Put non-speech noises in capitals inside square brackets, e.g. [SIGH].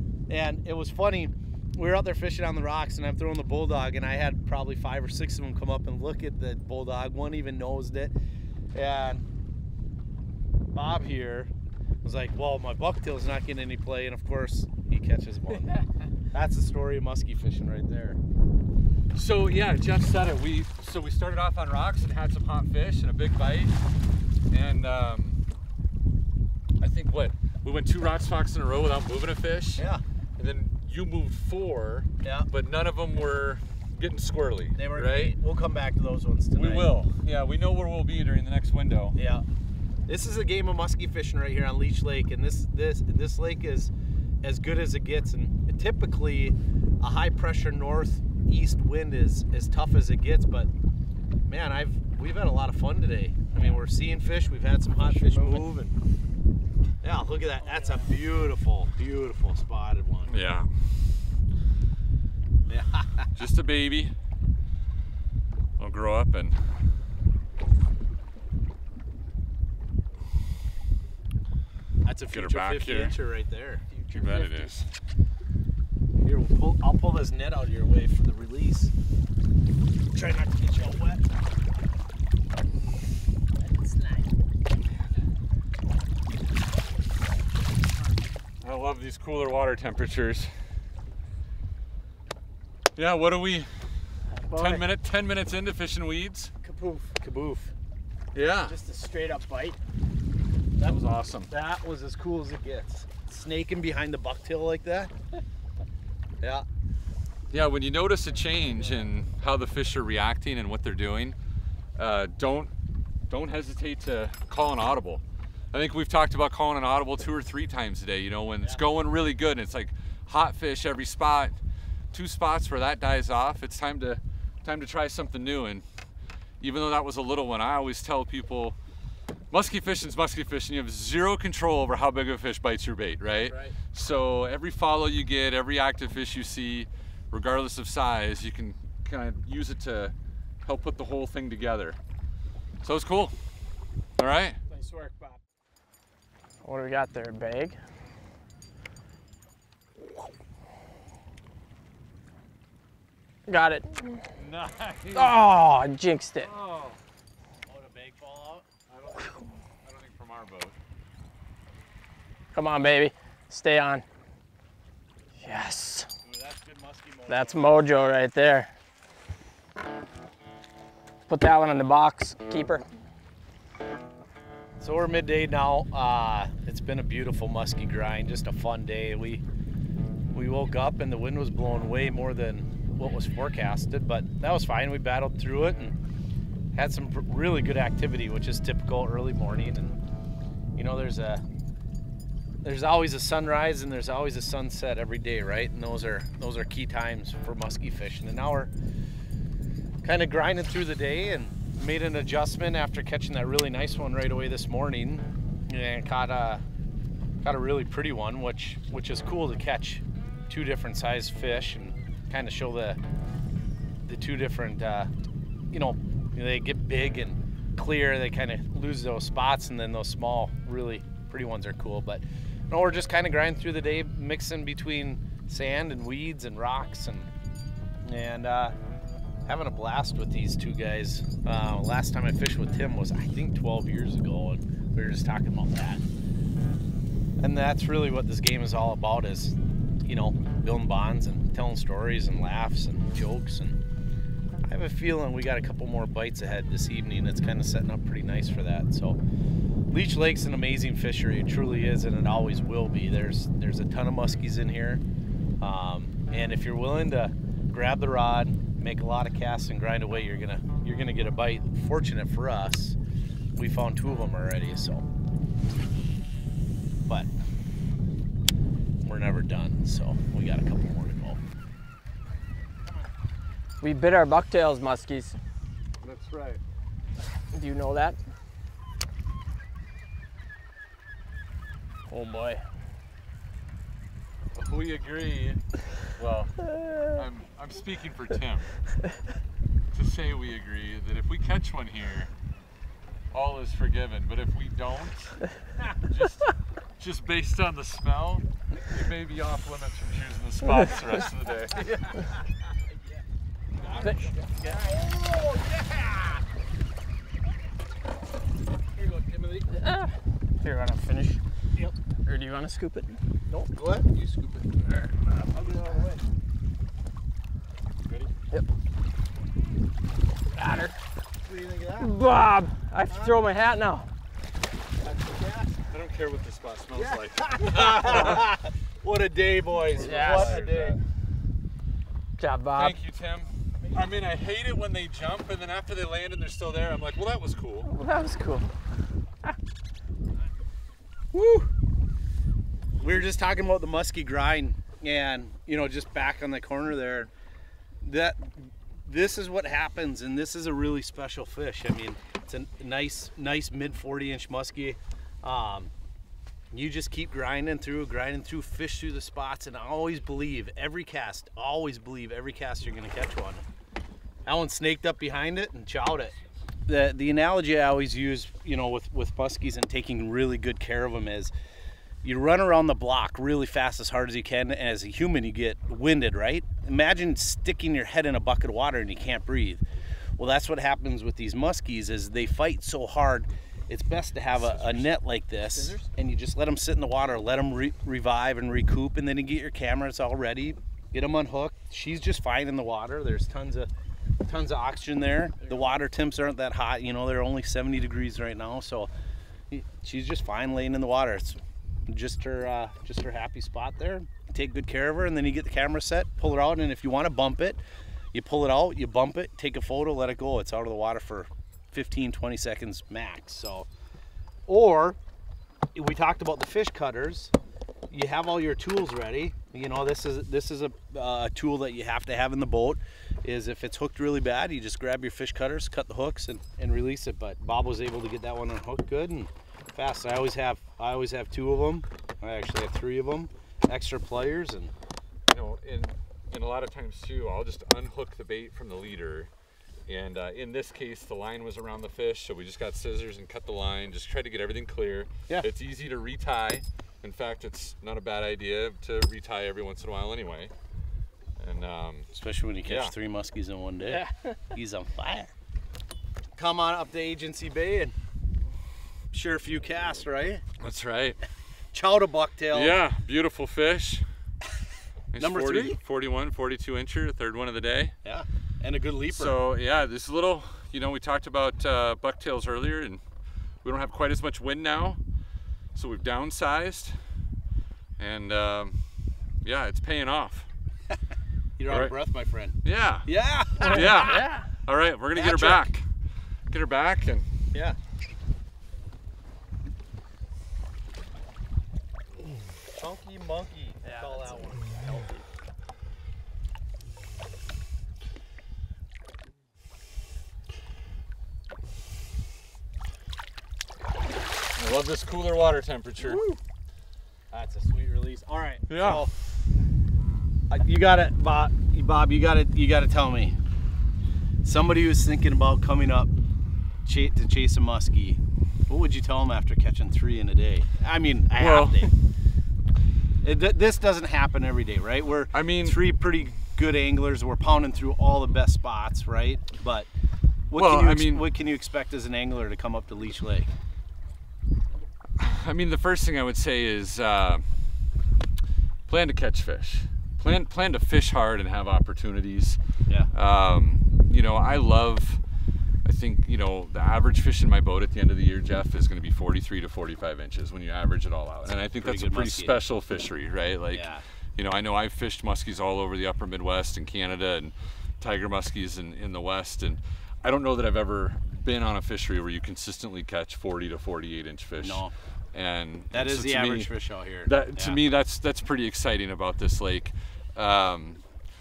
And it was funny. We were out there fishing on the rocks, and I'm throwing the Bulldawg, and I had probably five or six of them come up and look at the Bulldawg. One even nosed it, and Bob here was like, "Well, my bucktail's not getting any play," and of course he catches one. [LAUGHS] That's the story of muskie fishing right there. So yeah, Jeff said it. We so we started off on rocks and had some hot fish and a big bite, and um, I think what we went two rod spots in a row without moving a fish. Yeah. And then you moved four. Yeah. But none of them were getting squirrely. They were right. We'll come back to those ones tonight. We will. Yeah, we know where we'll be during the next window. Yeah. This is a game of muskie fishing right here on Leech Lake, and this this this lake is as good as it gets. And typically, a high pressure northeast wind is as tough as it gets. But man, I've we've had a lot of fun today. I mean, we're seeing fish. We've had some hot fish move, and yeah, look at that. That's a beautiful, beautiful spotted one. Yeah. Yeah. [LAUGHS] Just a baby. I'll grow up and That's a Get her future back 50 here. incher right there. you bet it is. Here, we'll pull, I'll pull this net out of your way for the release. Try not to get you all wet. I love these cooler water temperatures. Yeah, what are we? Boy. 10 minute 10 minutes into fishing weeds? Kaboof. Kaboof. Yeah. Just a straight up bite. That was awesome. That was as cool as it gets. Snaking behind the bucktail like that. [LAUGHS] yeah. Yeah, when you notice a change in how the fish are reacting and what they're doing, uh, don't don't hesitate to call an audible. I think we've talked about calling an audible two or three times today. You know, when it's going really good and it's like hot fish every spot, two spots where that dies off, it's time to time to try something new. And even though that was a little one, I always tell people, musky fishing is musky fishing. You have zero control over how big of a fish bites your bait, right? Right. So every follow you get, every active fish you see, regardless of size, you can kind of use it to help put the whole thing together. So it's cool. All right. Nice work, Bob. What do we got there? Bag? Got it. [LAUGHS] Nice. Oh, I jinxed it. Oh. Oh, the bag fall out? I don't, think, I don't think from our boat. Come on, baby. Stay on. Yes. Ooh, that's good musky mojo. That's mojo right there. Put that one in the box. Keeper. So we're midday now. Uh, it's been a beautiful musky grind, just a fun day. We we woke up and the wind was blowing way more than what was forecasted, but that was fine. We battled through it and had some really good activity, which is typical early morning. And you know, there's a there's always a sunrise and there's always a sunset every day, right? And those are those are key times for musky fishing. And now we're kind of grinding through the day and made an adjustment after catching that really nice one right away this morning and caught a caught a really pretty one which which is cool to catch two different size fish and kind of show the the two different uh, you know they get big and clear they kind of lose those spots and then those small really pretty ones are cool but no we're just kind of grinding through the day mixing between sand and weeds and rocks and and uh, having a blast with these two guys. Uh, last time I fished with Tim was I think 12 years ago, and we were just talking about that. And that's really what this game is all about: is you know building bonds and telling stories and laughs and jokes. And have a feeling we got a couple more bites ahead this evening. It's kind of setting up pretty nice for that. So. Leech Lake's an amazing fishery. It truly is, and it always will be. There's there's a ton of muskies in here, um, and if you're willing to grab the rod, make a lot of casts, and grind away, you're gonna you're gonna get a bite. Fortunate for us, we found two of them already. So, but we're never done. So we got a couple more to go. We bit our bucktails muskies. That's right. Do you know that? Oh boy. We agree. Well, I'm, I'm speaking for Tim to say we agree that if we catch one here, all is forgiven. But if we don't, just just based on the smell, it may be off limits from choosing the spots the rest of the day. [LAUGHS] Fish. Oh yeah! Here you go, Timothy. Ah. Here, want to finish? Yep. Or do you want to scoop it? Nope. Go ahead. You scoop it. Alright, I'll get out of the way. Ready? Yep. Got her. What do you think of that? Bob, I have to throw my hat now. I don't care what the spot smells like. [LAUGHS] what a day, boys. Yes. What a day. Good job, Bob. Thank you, Tim. I mean, I hate it when they jump and then after they land and they're still there, I'm like, well, that was cool. Well, that was cool. [LAUGHS] Woo! We were just talking about the musky grind and, you know, just back on the corner there. That this is what happens, and this is a really special fish. I mean, it's a nice, nice mid 40 inch muskie. Um, you just keep grinding through, grinding through, fish through the spots, and I always believe every cast, always believe every cast you're gonna catch one. That one snaked up behind it and chowed it. The the analogy I always use, you know, with with muskies and taking really good care of them is, you run around the block really fast as hard as you can, and as a human you get winded, right? Imagine sticking your head in a bucket of water and you can't breathe. Well, that's what happens with these muskies is they fight so hard it's best to have a, a net like this Scissors? and you just let them sit in the water let them re revive and recoup and then you get your cameras all ready get them unhooked she's just fine in the water there's tons of tons of oxygen there the water temps aren't that hot you know they're only 70 degrees right now so she's just fine laying in the water it's just her uh, just her happy spot there take good care of her and then you get the camera set pull her out and if you want to bump it you pull it out you bump it take a photo let it go it's out of the water for 15, 20 seconds max. So, or we talked about the fish cutters. You have all your tools ready. You know, this is this is a, uh, tool that you have to have in the boat. Is if it's hooked really bad, you just grab your fish cutters, cut the hooks, and, and release it. But Bob was able to get that one unhooked good and fast. I always have I always have two of them. I actually have three of them, extra pliers, and you know, and and a lot of times too, I'll just unhook the bait from the leader and uh, in this case, the line was around the fish, so we just got scissors and cut the line, just tried to get everything clear. Yeah. It's easy to retie. In fact, it's not a bad idea to retie every once in a while anyway. And um, Especially when you catch yeah. three muskies in one day. Yeah. He's on fire. Come on up to Agency Bay and share a few casts, right? That's right. Chowder bucktail. Yeah, beautiful fish. [LAUGHS] Number 40, three? 41, 42 incher, third one of the day. Yeah and a good leaper. So yeah, this little, you know, we talked about uh, bucktails earlier, and we don't have quite as much wind now, so we've downsized, and um, yeah, it's paying off. [LAUGHS] You're out right. of breath, my friend. Yeah. Yeah. [LAUGHS] yeah. yeah. All right, we're gonna Patrick. get her back. Get her back and. Yeah. Chunky monkey. Yeah, call that one. Healthy. I love this cooler water temperature. Woo. That's a sweet release. All right. Yeah. So, you got it, Bob. Bob, you got to you got to tell me. Somebody who's thinking about coming up ch to chase a muskie. What would you tell them after catching three in a day? I mean, a well, half day. It, this doesn't happen every day, right? We're I mean three pretty good anglers. We're pounding through all the best spots, right? But what well, can you I mean, what can you expect as an angler to come up to Leech Lake? I mean, the first thing I would say is uh, plan to catch fish. Plan plan to fish hard and have opportunities. Yeah. Um, you know, I love. I think you know the average fish in my boat at the end of the year, Jeff, is going to be 43 to 45 inches when you average it all out, and I think that's a pretty muskie. special fishery, right? Like, yeah. you know, I know I've fished muskies all over the Upper Midwest and Canada, and tiger muskies in, in the West, and I don't know that I've ever been on a fishery where you consistently catch 40 to 48 inch fish. No and that is so the average me, fish out here. That yeah. to me, that's that's pretty exciting about this lake. Um,